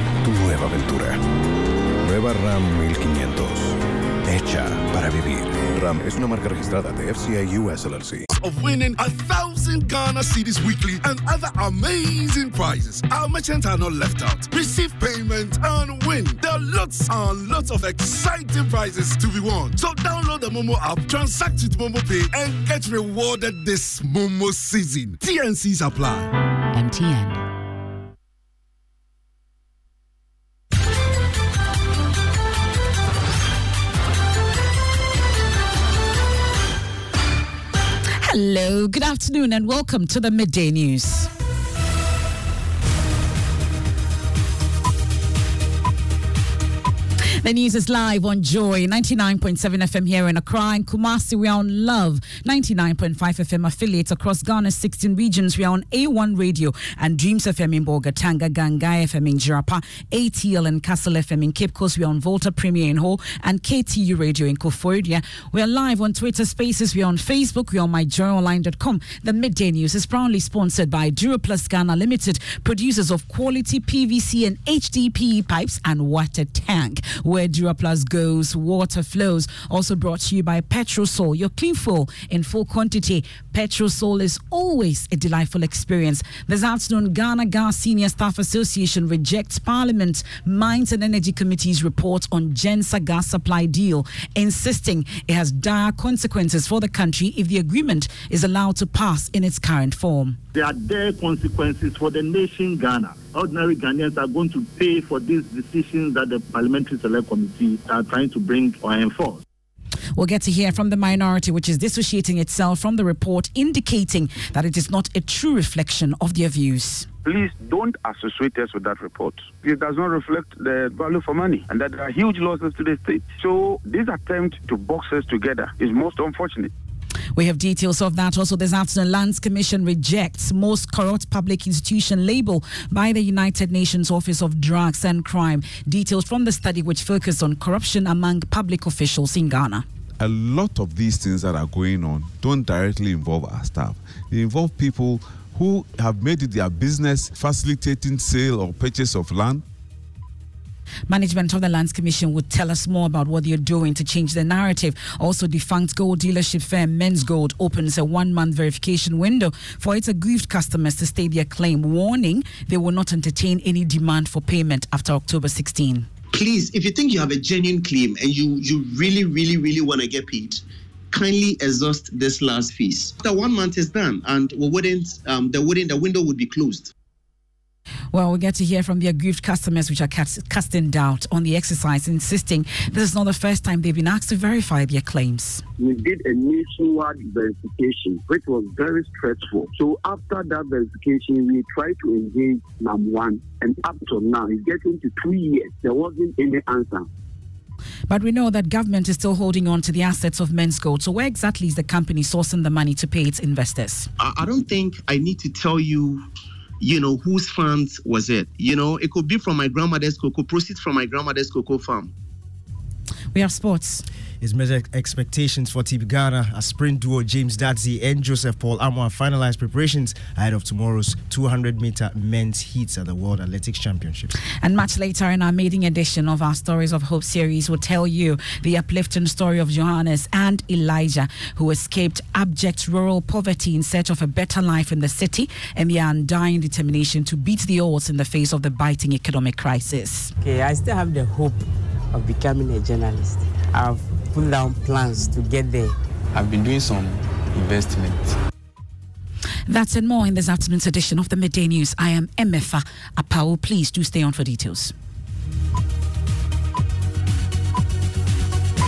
tu nueva aventura. Nueva RAM 1500. Hecha para vivir. RAM es una marca registrada de FCI US LLC. Of winning a thousand Ghana Cedis weekly and other amazing prizes. Our merchants are not left out. Receive payment and win. There are lots and lots of exciting prizes to be won. So download the Momo app, transact with Momo Pay, and get rewarded this Momo season. TNCs apply. MTN. Hello, good afternoon, and welcome to the Midday News. The news is live on Joy 99.7 FM here in Accra and Kumasi. We are on Love 99.5 FM affiliates across Ghana's 16 regions. We are on A1 Radio and Dreams FM in Bolgatanga, Gangai FM in Jirapa, ATL and Castle FM in Cape Coast. We are on Volta Premier in Ho and KTU Radio in Koforidua. We are live on Twitter Spaces. We are on Facebook. We are on myjoyonline.com. The Midday News is proudly sponsored by Duraplus Ghana Limited, producers of quality PVC and HDPE pipes and water tank. Where Duraplus goes, water flows. Also brought to you by Petrosol, your clean fuel in full quantity. Petrosol is always a delightful experience. This afternoon, Ghana Gas Senior Staff Association rejects Parliament Mines and Energy Committee's report on Genser gas supply deal, insisting it has dire consequences for the country if the agreement is allowed to pass in its current form. There are dire consequences for the nation Ghana. Ordinary Ghanaians are going to pay for these decisions that the Parliamentary Select Committee are trying to bring or enforce. We'll get to hear from the minority, which is dissociating itself from the report, indicating that it is not a true reflection of their views. Please don't associate us with that report. It does not reflect the value for money and that there are huge losses to the state. So this attempt to box us together is most unfortunate. We have details of that also this afternoon. Lands Commission rejects most corrupt public institution label by the United Nations Office of Drugs and Crime. Details from the study which focused on corruption among public officials in Ghana. A lot of these things that are going on don't directly involve our staff. They involve people who have made it their business facilitating sale or purchase of land Management of the Lands Commission would tell us more about what they're doing to change the narrative. Also, defunct gold dealership firm Menzgold opens a one month verification window for its aggrieved customers to state their claim, warning they will not entertain any demand for payment after October 16. Please, if you think you have a genuine claim and you, you really, really, really want to get paid, kindly exhaust this last fees. After one month is done and we wouldn't, um, the, wouldn't, the window would be closed. Well, we get to hear from the aggrieved customers, which are casting doubt on the exercise, insisting this is not the first time they've been asked to verify their claims. We did a nationwide verification, which was very stressful. So after that verification, we tried to engage number one, and up to now, it's getting to two years. There wasn't any answer. But we know that government is still holding on to the assets of Menzgold. So where exactly is the company sourcing the money to pay its investors? I don't think I need to tell you you know, whose funds was it? You know, it could be from my grandmother's cocoa, proceeds from my grandmother's cocoa farm. We have sports is measured expectations for Team Ghana as sprint duo James Dadzie and Joseph Paul Amoah finalized preparations ahead of tomorrow's 200 meter men's heats at the World Athletics Championships. And much later in our maiden edition of our Stories of Hope series, we'll tell you the uplifting story of Johannes and Elijah, who escaped abject rural poverty in search of a better life in the city and their undying determination to beat the odds in the face of the biting economic crisis. Okay, I still have the hope of becoming a journalist. I've put down plans to get there. I've been doing some investment. That's and more in this afternoon's edition of the Midday News. I am Emefa Apawu. Please do stay on for details.